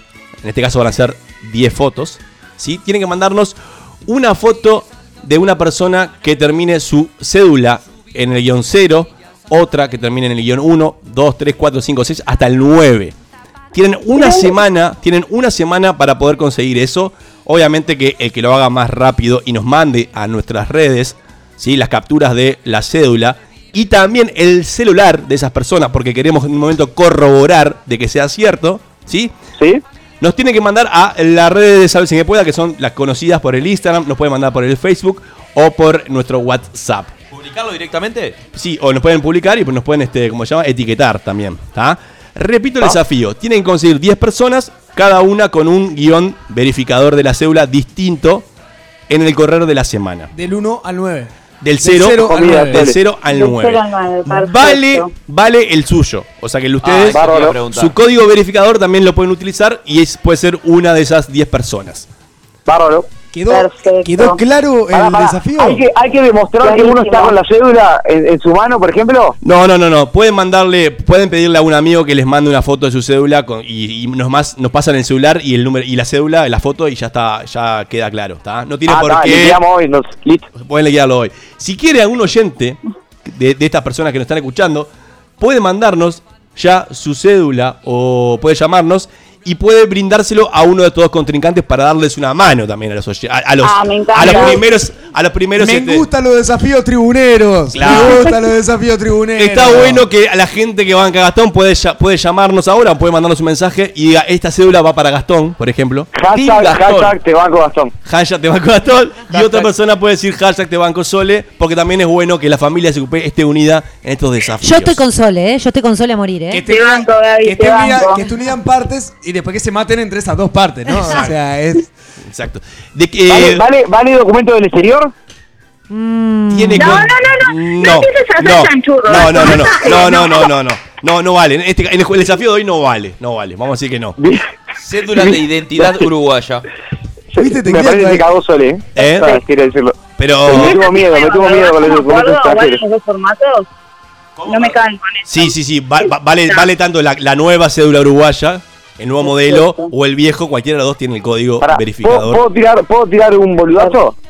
En este caso van a ser 10 fotos. ¿sí? Tienen que mandarnos una foto de una persona que termine su cédula en el guión 0, otra que termine en el guión 1, 2, 3, 4, 5, 6, hasta el 9. Tienen una semana, tienen una semana para poder conseguir eso. Obviamente que el que lo haga más rápido y nos mande a nuestras redes, ¿sí? las capturas de la cédula y también el celular de esas personas, porque queremos en un momento corroborar de que sea cierto, ¿sí? ¿Sí? Nos tiene que mandar a las redes de Sabe Si Me Pueda, que son las conocidas por el Instagram, nos pueden mandar por el Facebook o por nuestro WhatsApp. ¿Publicarlo directamente? Sí, o nos pueden publicar y nos pueden, este, como se llama, etiquetar también. ¿tá? Repito Ah. el desafío. Tienen que conseguir 10 personas, cada una con un guión verificador de la cédula distinto en el correr de la semana. Del 1 al 9. Del cero 0 al nueve. del cero al Del 9. cero al nueve, perfecto. Vale, vale el suyo. O sea que el de Ah, ustedes, eso te iba a Bárbaro. preguntar. su código verificador también lo pueden utilizar y es, puede ser una de esas 10 personas. Bárbaro. ¿Quedó, Perfecto. quedó claro el Pará, pará. desafío? Hay que, hay que demostrar que uno está con la cédula en, en su mano, por ejemplo. No, no, no, no. Pueden mandarle, pueden pedirle a un amigo que les mande una foto de su cédula con- y, y nos más, nos pasan el celular y el número y la cédula, la foto y ya está, ya queda claro, ¿está? No tiene Ah, por está, qué. liquidamos hoy, Pueden liquidarlo hoy. Si quiere algún oyente de, de estas personas que nos están escuchando, puede mandarnos ya su cédula o puede llamarnos y puede brindárselo a uno de todos contrincantes para darles una mano también a los oye- a, a los Ah, me encanta. a los primeros a los primeros Me este, gustan los desafíos tribuneros. Claro. Me gustan los desafíos tribuneros. Está bueno que a la gente que banca a Gastón puede, ya- puede llamarnos ahora, puede mandarnos un mensaje y diga, esta cédula va para Gastón, por ejemplo. Team Hashtag, Gastón. hashtag, te banco Gastón. Hashtag te banco Gastón. Y otra persona puede decir hashtag te banco Sole, porque también es bueno que la familia de SQP esté unida en estos desafíos. Yo estoy con Sole, ¿eh? Yo estoy con Sole a morir, ¿eh? te banco, Que esté, unida- que esté unida en partes y después que se maten entre esas dos partes, ¿no? O sea, es. Exacto. De que, ¿Vale, vale, vale documento del exterior? Tiene No, con- no, no, no, no empieces a hacer no, chanchurros, No, no, no, no, basta, no, eh, no, no, no. no, no, no, no vale. En, este, en el, el desafío de hoy no vale, no vale. Vamos a decir que no. Cédula de identidad uruguaya. Este me parece que cagó Sole, ¿eh? ¿Eh? Para decir- decirlo. Pero. Me tuvo miedo, me tuvo miedo con esos- con esos igual trajes. en esos formatos, no me caen con eso. Ah. Sí, sí, sí. va- va- vale, vale tanto la, la nueva cédula uruguaya, el nuevo modelo o el viejo, cualquiera de los dos tiene el código Pará, ¿puedo, verificador. puedo tirar, ¿Puedo tirar un boludazo?